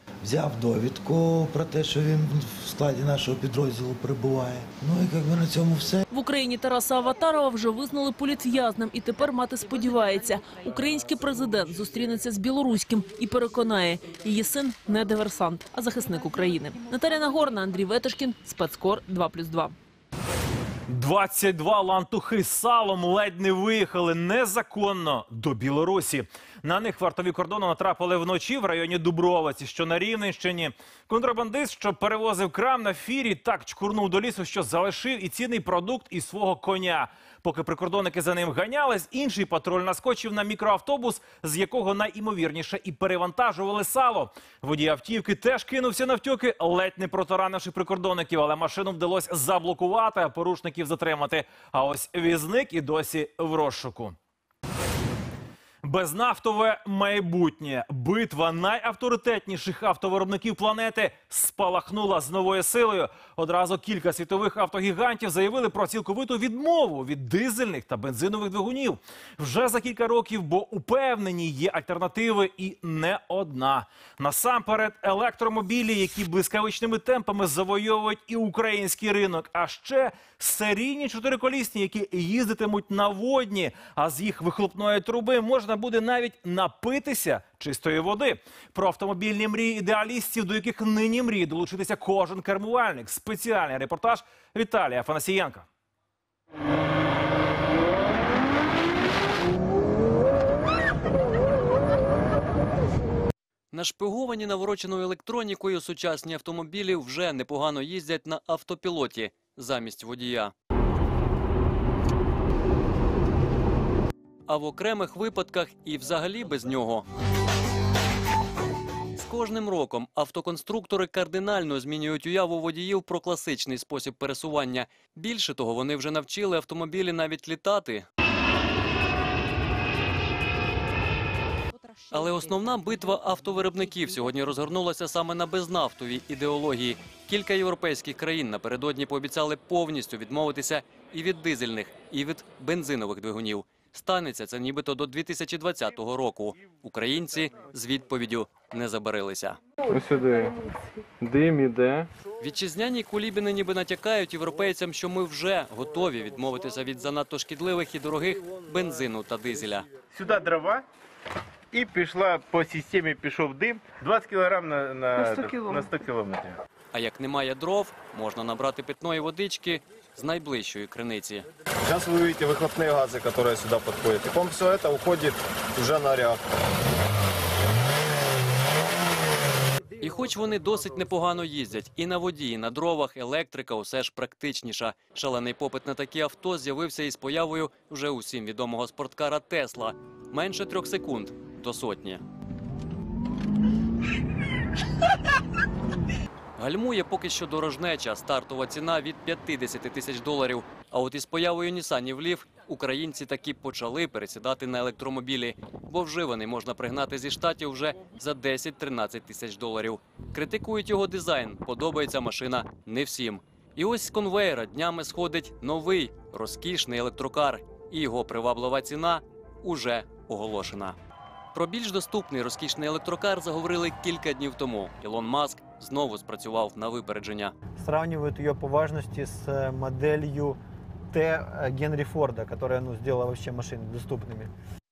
Взяв довідку про те, що він в складі нашого підрозділу перебуває. Ну і якби на цьому все. В Україні Тараса Аватарова вже визнали політв'язним, і тепер мати сподівається, український президент зустрінеться з білоруським і переконає, її син не диверсант, а захисник України. Наталя Нагорна, Андрій Ветошкін, спецкор 2+,2. 22 лантухи з салом ледь не виїхали незаконно до Білорусі. На них вартові кордону натрапили вночі в районі Дубровиці, що на Рівненщині. Контрабандист, що перевозив крам на фірі, так чкурнув до лісу, що залишив і цінний продукт із свого коня. Поки прикордонники за ним ганялись, інший патруль наскочив на мікроавтобус, з якого найімовірніше і перевантажували сало. Водій автівки теж кинувся навтьоки, ледь не протаранивши прикордонників, але машину вдалося заблокувати, а порушників затримати. А ось візник і досі в розшуку. Безнафтове майбутнє. Битва найавторитетніших автовиробників планети спалахнула з новою силою. Одразу кілька світових автогігантів заявили про цілковиту відмову від дизельних та бензинових двигунів. Вже за кілька років, бо упевнені є альтернативи і не одна. Насамперед, електромобілі, які блискавичними темпами завойовують і український ринок. А ще серійні чотириколісні, які їздитимуть на водні, а з їх вихлопної труби можна буде навіть напитися чистої води. Про автомобільні мрії ідеалістів, до яких нині мріє долучитися кожен кермувальник. Спеціальний репортаж Віталія Фанасієнка. Нашпиговані навороченою електронікою сучасні автомобілі вже непогано їздять на автопілоті замість водія. А в окремих випадках і взагалі без нього. З кожним роком автоконструктори кардинально змінюють уяву водіїв про класичний спосіб пересування. Більше того, вони вже навчили автомобілі навіть літати. Але основна битва автовиробників сьогодні розгорнулася саме на безнафтовій ідеології. Кілька європейських країн напередодні пообіцяли повністю відмовитися і від дизельних, і від бензинових двигунів. Станеться це нібито до 2020 року. Українці з відповіддю не забарилися. Ось сюди. Дим іде. Вітчизняні кулібіни ніби натякають європейцям, що ми вже готові відмовитися від занадто шкідливих і дорогих бензину та дизеля. Сюди дрова і пішла по системі пішов дим 20 кг на, на, На 100 на 100 кілометрів. А як немає дров, можна набрати питної водички з найближчої криниці. Зараз ви бачите вихлопні гази, які сюди підходять. І потім все це уходить вже на реактор. І, хоч вони досить непогано їздять, і на воді, і на дровах, електрика усе ж практичніша. Шалений попит на такі авто з'явився із появою вже усім відомого спорткара Тесла. Менше трьох секунд до сотні. Гальмує поки що дорожнеча, стартова ціна від 50 тисяч доларів. А от із появою Нісанів Лів українці таки почали пересідати на електромобілі, бо вживаний можна пригнати зі штатів вже за 10-13 тисяч доларів. Критикують його дизайн, подобається машина не всім. І ось з конвейера днями сходить новий розкішний електрокар, і його приваблива ціна уже оголошена. Про більш доступний розкішний електрокар заговорили кілька днів тому. Ілон Маск знову спрацював на випередження. Сравнивают його поважності з моделлю э, моделью Т э, Генри Форда, которая ну, сделала ще машини доступними,